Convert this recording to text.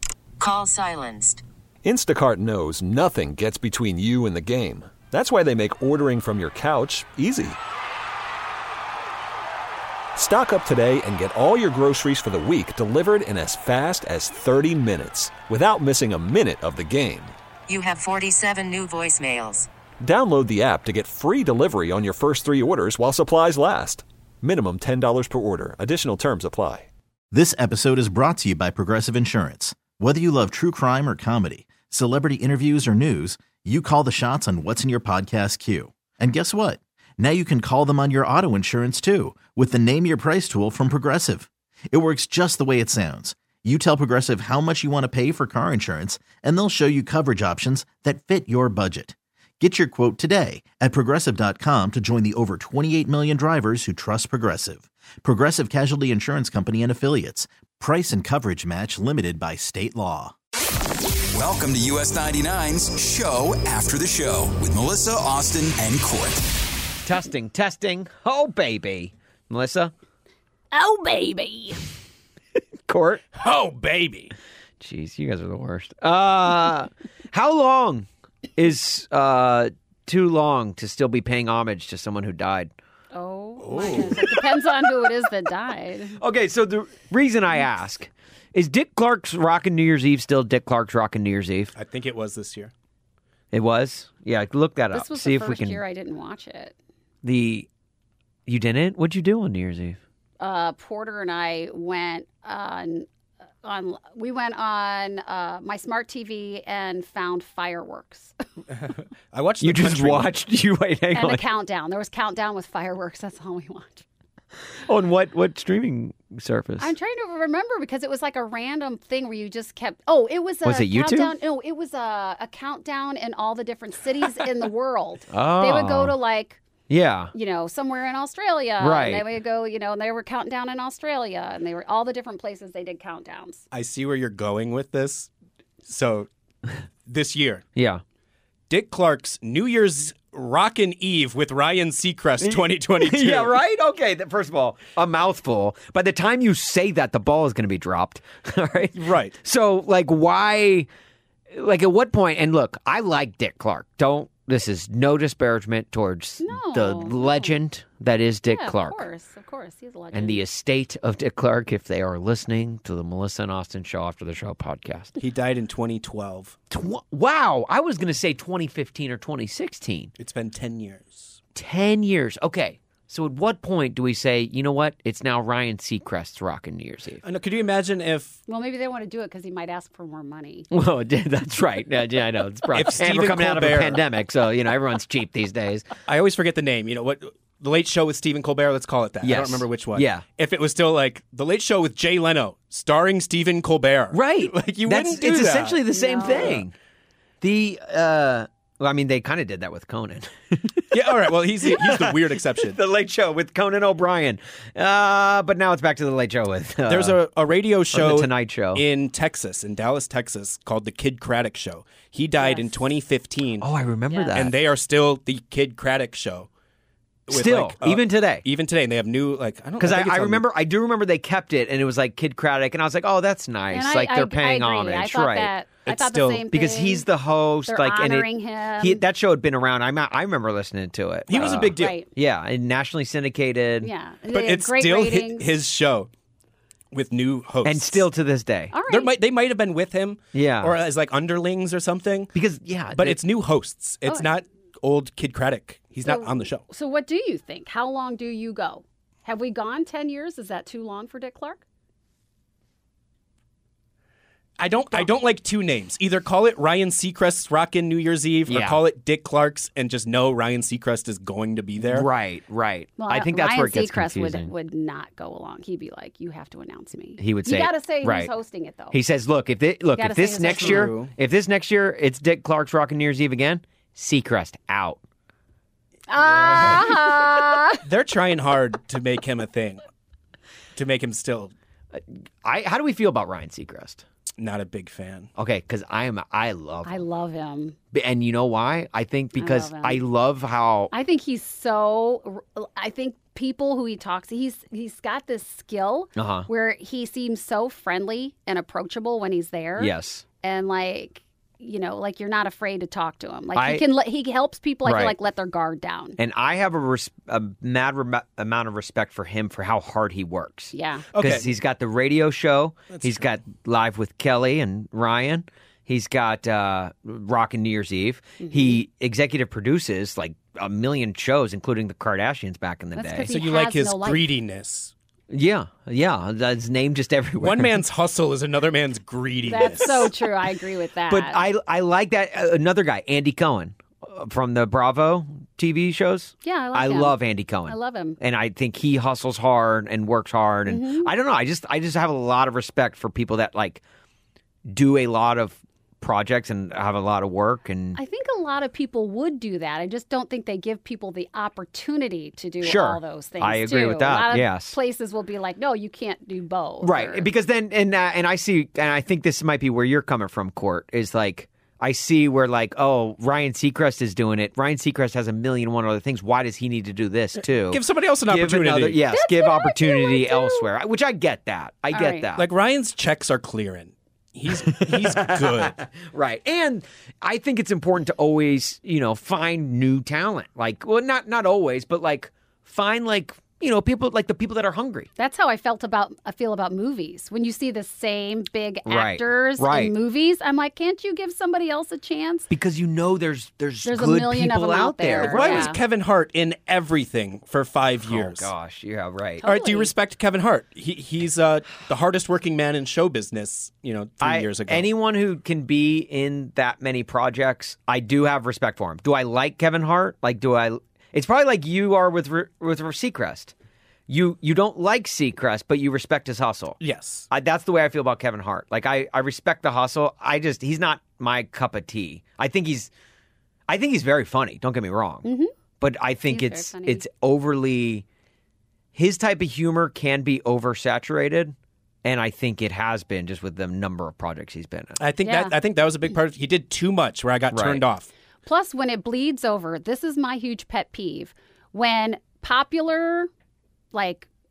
Call silenced. Instacart knows nothing gets between you and the game. That's why they make ordering from your couch easy. Stock up today and get all your groceries for the week delivered in as fast as 30 minutes without missing a minute of the game. You have 47 new voicemails. Download the app to get free delivery on your first three orders while supplies last. Minimum $10 per order. Additional terms apply. This episode is brought to you by Progressive Insurance. Whether you love true crime or comedy, celebrity interviews or news, you call the shots on what's in your podcast queue. And guess what? Now you can call them on your auto insurance too with the Name Your Price tool from Progressive. It works just the way it sounds. You tell Progressive how much you want to pay for car insurance, and they'll show you coverage options that fit your budget. Get your quote today at progressive.com to join the over 28 million drivers who trust Progressive. Progressive Casualty Insurance Company and Affiliates. Price and coverage match limited by state law. Welcome to US 99's Show After the Show with Melissa, Austin, and Court. Testing, testing. Oh, baby. Melissa, Oh, baby. Court. Oh, baby. Jeez, you guys are the worst. Uh, how long is uh, too long to still be paying homage to someone who died? Oh, my goodness. It depends on who it is that died. Okay, so the reason I ask is Dick Clark's Rockin' New Year's Eve still Dick Clark's Rockin' New Year's Eve? I think it was this year. It was? Yeah, look that up. This was See the if we first can. year I didn't watch it. The. You didn't? What'd you do on New Year's Eve? Uh, Porter and I went on on we went on uh, my smart TV and found fireworks I watched. You the just country- watched. You wait, hang and on. a countdown. There was countdown with fireworks. That's all we watched. on what what streaming surface? I'm trying to remember because it was like a random thing where you just kept. Oh, it was a Was it YouTube? countdown. No, it was a, a countdown in all the different cities in the world. oh. They would go to like Yeah. you know, somewhere in Australia. Right. And they would go, you know, and they were counting down in Australia and they were all the different places they did countdowns. I see where you're going with this. So, this year, Yeah. Dick Clark's New Year's Rockin' Eve with Ryan Seacrest 2022. yeah, right? Okay, th- first of all, a mouthful. By the time you say that, the ball is going to be dropped. All right? Right. So, like, why? Like, at what point? And look, I like Dick Clark. Don't, this is no disparagement towards the No, no. legend that is Dick yeah, Clark Of course, of course. He's a legend. and the estate of Dick Clark if they are listening to the Melissa and Austin Show After the Show podcast. He died in 2012. Tw- wow, I was going to say 2015 or 2016. It's been 10 years. 10 years. Okay. So at what point do we say, you know what? It's now Ryan Seacrest's rocking New Year's Eve. I know. Could you imagine if well, maybe they want to do it because he might ask for more money. Well, that's right. Yeah, yeah, I know. It's probably, If and we're Stephen coming out of a Colbert- pandemic, so you know everyone's cheap these days. I always forget the name? You know what? The Late Show with Stephen Colbert. Let's call it that. I Yes. don't remember which one. Yeah. If it was still like The Late Show with Jay Leno, starring Stephen Colbert. Right? Like you That's, wouldn't do It's that. essentially the same No. thing. The uh, well, I mean, they kind of did that with Conan, yeah. All right. Well, he's the, he's the weird exception. the Late Show with Conan O'Brien, uh, but now it's back to the Late Show with uh, There's a, a radio show, Tonight Show. in Texas, in Dallas, Texas, called the Kid Craddock Show. He died in Yes. 2015, Oh, I remember Yeah. that. and they are still the Kid Craddock Show. with, still like, uh, even today. even today, and they have new like I don't Because I, think I, it's on- remember, I do remember they kept it, and it was like Kid Craddock, and I was like, "Oh, that's nice. And like I, they're I, paying I agree. homage, I thought right?" That, I It's thought still- the same because thing. he's the host. They're like honoring and it, him. He, that show had been around. I'm I remember listening to it. he was a Uh, big deal, Right. Yeah, and nationally syndicated. Yeah. They but had it's great still hi- ratings. his show with new hosts, and still to this day. all right. there might they might have been with him, Yeah. or as like underlings or something. Because yeah, But they- it's new hosts. It's Oh. not old Kid Craddock. He's not So- on the show. So what do you think? How long do you go? Have we gone 10 years? Is that too long for Dick Clark? I don't. I don't like two names. Either call it Ryan Seacrest's Rockin' New Year's Eve, or Yeah. call it Dick Clark's, and just know Ryan Seacrest is going to be there. right, right. I think that's uh, Ryan where it gets Seacrest confusing. would would not go along. He'd be like, "You have to announce me." He would say- "You got to say right. who's hosting it, though." he says, "Look, if thi- look Gotta if say this his next name. year, True. if this next year it's Dick Clark's Rockin' New Year's Eve again, Seacrest out." Ah, They're trying hard to make him a thing, to make him still I how do we feel about Ryan Seacrest? not a big fan. Okay, because I am I love I love him. and you know why? I think because him. I love how I think he's so. I think people who he talks to. He's he's got this skill Uh-huh. where he seems so friendly and approachable when he's there. Yes. and like you know, like you're not afraid to talk to him. Like I- he can, let, he helps people. I Right. feel like let their guard down. And I have a, res- a mad rem- amount of respect for him for how hard he works. yeah, Because Okay. he's got the radio show, He's got Live with Kelly and Ryan, he's got uh, Rockin' New Year's Eve. Mm-hmm. He executive produces like a million shows, including the Kardashians back in the That's day. 'cause So He you like has his no life. greediness. Yeah, yeah. That's named just everywhere. One man's hustle is another man's greediness. that's so true. I agree with that. But I I like that uh, another guy, Andy Cohen, uh, from the Bravo TV shows. Yeah, I like him. love Andy Cohen. I love him. and I think he hustles hard and works hard. And Mm-hmm. I don't know. I just I just have a lot of respect for people that like do a lot of projects and have a lot of work and I think a lot of people would do that. I just don't think they give people the opportunity to do Sure. all those things. I agree too. with that, A lot of yes. places will be like, no, you can't do both. right or- because then and uh, and I see and I think this might be where you're coming from. Court is like. I see where like oh Ryan Seacrest is doing it. Ryan Seacrest has a million and one other things. Why does he need to do this too? Give somebody else an Give opportunity. another- yes, give what I feel opportunity like, too. elsewhere. I- Which I get that. I get right. that. Like Ryan's checks are clearing. He's he's good. right. And I think it's important to always, you know, find new talent. Like, well, not not always, but like find like you know people like the people that are hungry. That's how I felt about I feel about movies. When you see the same big Right. actors Right. in movies, I'm like, can't you give somebody else a chance? Because you know there's there's, There's a good million of people them out out there. there. Why Yeah. was Kevin Hart in everything for five years? Oh gosh, yeah, right. All right, do you Totally. respect Kevin Hart? He, he's uh, the hardest working man in show business, you know, three I- years ago. Anyone who can be in that many projects, I do have respect for him. Do I like Kevin Hart? Like, do I? It's probably like you are with Re- with Seacrest. You you don't like Seacrest, but you respect his hustle. yes. I, that's the way I feel about Kevin Hart. Like I, I respect the hustle. I just he's not my cup of tea. I think he's, I think he's very funny. Don't get me wrong. But I think Mm-hmm. He's very it's funny. it's overly. His type of humor can be oversaturated, and I think it has been just with the number of projects he's been in. I think Yeah. that I think that was a big part. Of, he did too much where I got Right. turned off. Plus, when it bleeds over, this is my huge pet peeve. When popular, like,